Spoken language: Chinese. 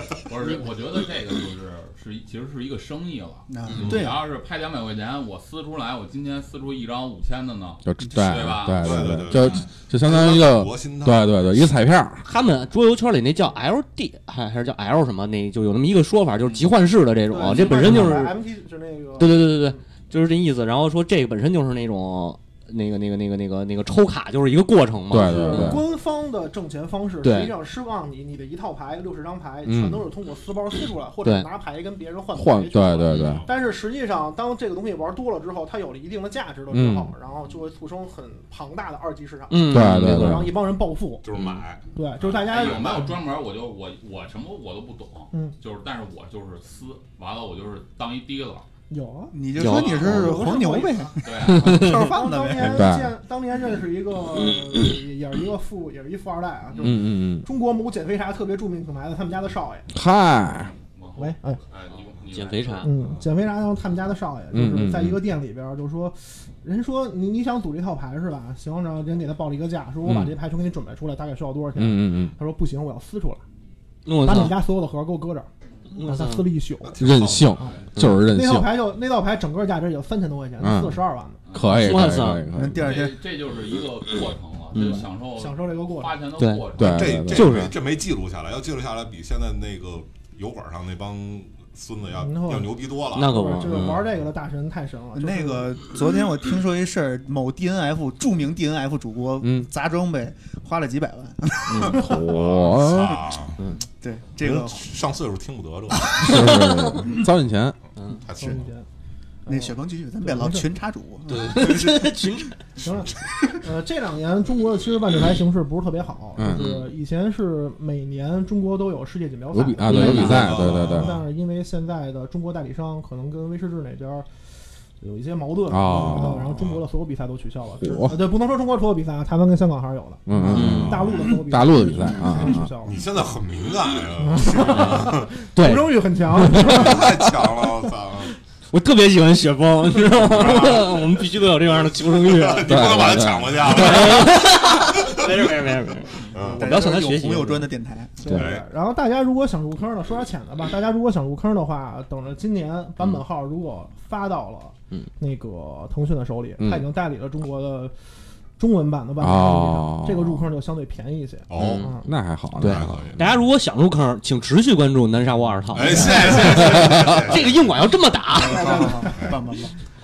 不是，我觉得这个就是是其实是一个生意了。那你对啊，要是拍两百块钱，我撕出来，我今天撕出一张五千的呢，就对吧对对对就就相当于一个个国心态，对对对一个彩票，他们桌游圈里那叫 LD 还还是叫 L 什么，那就有那么一个说法，就是集幻式的这种，啊这本身就是 MT 就是那个对对对对对，就是这意思。然后说这个本身就是那种那个那个那个那个那个抽卡就是一个过程嘛。对对对，官方的挣钱方式，对实际上是让你你的一套牌六十张牌嗯全都是通过撕包撕出来，或对者拿牌跟别人换牌换去对对嗯对，但是实际上，当这个东西玩多了之后，它有了一定的价值了之后，然后就会促生很庞大的二级市场，嗯，对没对错对然后一帮人暴富。就是买，对，就是大家哎有没有专门我就我我什么我都不懂，嗯就是但是我就是撕完了，我就是当一提了，有啊？你就说你是黄牛 呗，对啊，票贩子当当呗。年对见当年认识一个，也也是一个富，也是一富二代啊，就是嗯嗯嗯，中国某减肥茶特别著名品牌的他们家的少爷。嗨，喂，哎，嗯哎，你哦减肥茶嗯，减肥茶像他们家的少爷，嗯就是在一个店里边儿，就说，人说你你想组这套牌是吧？行，然后人给他报了一个价，说我把嗯这牌全给你准备出来，大概需要多少钱？嗯嗯他说不行，我要撕出来，我把你们操，家所有的盒给我搁这儿，然我后操他，撕了一宿。嗯，任性哦就是任那套性，牌就那套牌整个价值有三千多块钱，嗯四十二万的，可以可以可以，那第二这天这就是一个过程了，就享受享受这个过程。花钱的过程，对这对这对，就是没这没记录下来，要记录下来，比现在那个油管上那帮孙子要嗯后要牛逼多了。那可就是这不，嗯嗯个玩这个的大神太神啊了。就是那个昨天我听说一事儿，某 DNF 著名 DNF 主播嗯砸装备花了几百 万。我啊，对这嗯个上岁数听不 得这，是糟践钱，太次收一了。千那雪崩继续，咱别老群插主播。行了，呃，这两年中国的其实万智牌形势不是特别好，嗯就是以前是每年中国都有世界锦标赛有比啊对有比赛，对对对，但是因为现在的中国代理商可能跟威士忌那边儿有一些矛盾哦然后中国的所有比赛都取消了。嚯呃对，不能说中国所有比赛啊，台湾跟香港还是有的，嗯嗯大陆的所有比赛，大陆的比赛啊取消了你。现在很敏感呀， 对求生欲 很强，太强了，我操！我特别喜欢雪峰，你知道吗？ 我们必须得有这样的求生 欲。你不能把他抢啊回家了。没事没事没事没事，嗯我们要向他有学习红。有专的电 台，对然后大家如果想入坑的，说点浅的吧。大家如果想入坑的话，等着今年版本号如果发到了嗯那个腾讯的手里，嗯他已经代理了中国的中文版的万达哦这个入坑就相对便宜一些。哦，嗯嗯，那还好，对那还可好以。大家如果想入坑，请持续关注南沙五二套。哎，谢谢谢谢 这个硬广要这么打，棒棒嗯棒 棒棒棒！